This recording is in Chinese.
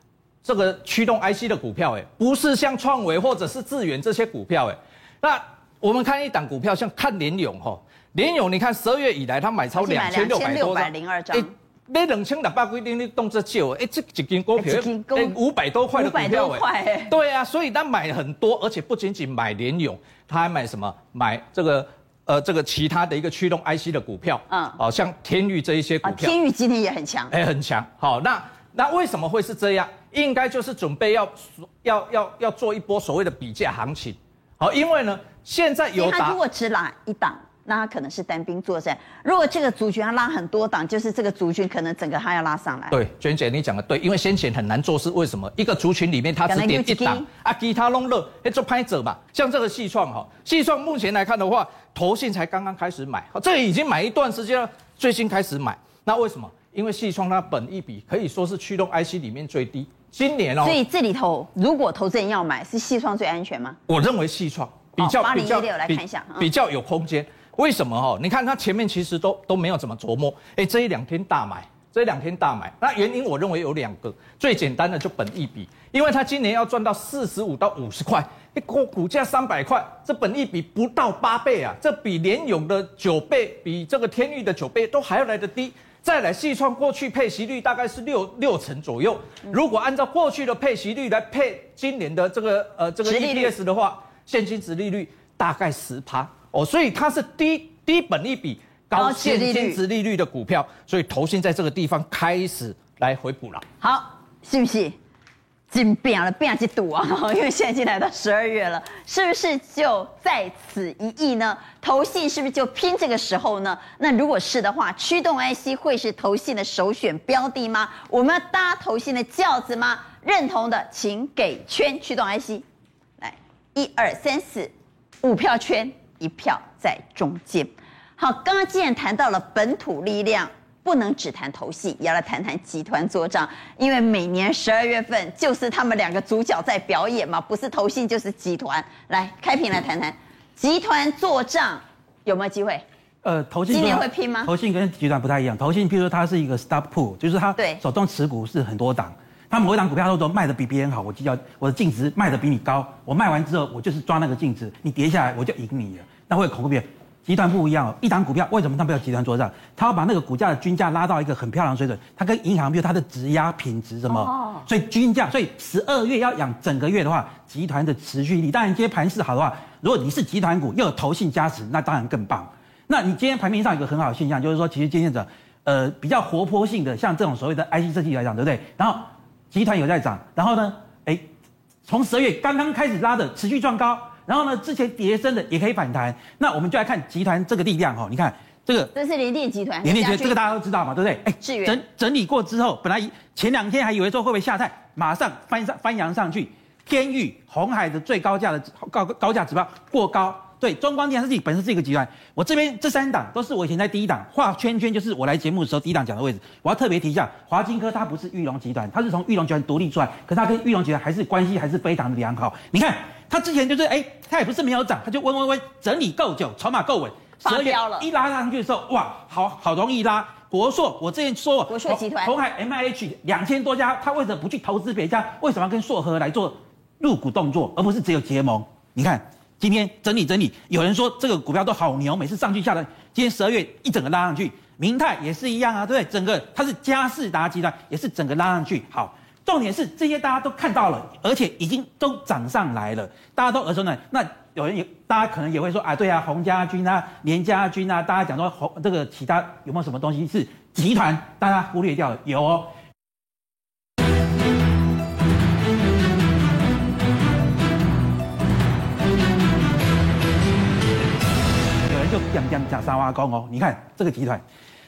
这个驱动 IC 的股票，哎，不是像创维或者是智原这些股票，哎，那我们看一档股票，像看联咏哈，联咏你看十二月以来它买超两千六百多张。买两千两百规定的动作少，哎，这几根股票，哎，五百多块的股票，哎，对啊，所以他买很多，而且不仅仅买联咏，他还买什么？买这个，呃，这个其他的一个驱动 IC 的股票，嗯，哦，像天钰这一些股票，天钰今天也很强，哎，很强。好，那那为什么会是这样？应该就是准备要要要要做一波所谓的比价行情。好，因为呢，现在有他如果只拿一档。那他可能是单兵作战。如果这个族群要拉很多档，就是这个族群可能整个他要拉上来。对，娟姐你讲的对，因为先前很难做事，为什么？一个族群里面他只点一档啊，其他弄热，哎，做拍者嘛。像这个细创哈，细创目前来看的话，投信才刚刚开始买，这已经买一段时间了，最新开始买。那为什么？因为细创它本益比可以说是驱动 IC 里面最低，今年哦。所以这里头，如果投资人要买，是细创最安全吗？我认为细创比较八零一六来看一下，比较有空间。为什么哈？你看它前面其实都都没有怎么琢磨，哎，这一两天大买，这一两天大买，那原因我认为有两个，最简单的就本一比，因为它今年要赚到四十五到五十块，一股股价三百块，这本一比不到八倍啊，这比联勇的九倍，比这个天域的九倍都还要来得低。再来，细创过去配息率大概是六六成左右，如果按照过去的配息率来配今年的这个呃这个 EPS 的话，现金值利率大概十趴。哦，所以它是低低本利比、高现金值利率的股票，所以投信在这个地方开始来回补了。好，信不是？真变了，变几赌啊！因为现在已经来到十二月了，是不是就在此一役呢？投信是不是就拼这个时候呢？那如果是的话，驱动 IC 会是投信的首选标的吗？我们要搭投信的轿子吗？认同的请给圈驱动 IC，来，一二三四，五票圈。一票在中间。好，刚刚既然谈到了本土力量，不能只谈投信，也要来谈谈集团作账。因为每年十二月份就是他们两个主角在表演嘛，不是投信就是集团。来，开屏来谈谈集团作账有没有机会？呃，投信今年会拼吗？投信跟集团不太一样，投信譬如说它是一个 stock pool，就是它手中持股是很多档，它某一档股票都卖的比别人好，我就要我的净值卖的比你高，我卖完之后我就是抓那个净值，你跌下来我就赢你了。那会恐怖片，集团不一样哦。一档股票为什么它不要集团作帐？它要把那个股价的均价拉到一个很漂亮的水准。它跟银行比如它的质押品质什么，哦、所以均价，所以十二月要养整个月的话，集团的持续力。当然，今天盘势好的话，如果你是集团股又有投信加持，那当然更棒。那你今天盘面上有一个很好的现象，就是说，其实今天的呃比较活泼性的，像这种所谓的 IC 设计来讲，对不对？然后集团有在涨，然后呢，哎，从十二月刚刚开始拉的持续创高。然后呢，之前跌升的也可以反弹，那我们就来看集团这个力量哈。你看这个，这是联电集团，联电集团这个大家都知道嘛，对不对？哎，整整整理过之后，本来前两天还以为说会不会下探，马上翻上翻扬上去。天域、红海的最高价的高高价指标过高。对，中光电它自己本身是一个集团，我这边这三档都是我以前在第一档画圈圈，就是我来节目的时候第一档讲的位置。我要特别提一下，华金科它不是玉龙集团，它是从玉龙集团独立出来，可是它跟玉龙集团还是关系还是非常的良好。你看它之前就是哎，它也不是没有涨，它就温温温整理够久，筹码够稳，发飙了。一拉上去的时候，哇，好好容易拉。国硕，我之前说国硕集团，鸿海 M I H 两千多家，他为什么不去投资别家？为什么要跟硕和来做入股动作，而不是只有结盟？你看。今天整理整理，有人说这个股票都好牛，每次上去下来，今天十二月一整个拉上去，明泰也是一样啊，对不对？整个它是嘉士达集团，也是整个拉上去。好，重点是这些大家都看到了，而且已经都涨上来了，大家都耳熟能详。那有人也，大家可能也会说啊，对啊，洪家军啊，联家军啊，大家讲说洪这个其他有没有什么东西是集团，大家忽略掉了？有哦。就讲讲讲三挖工哦，你看这个集团，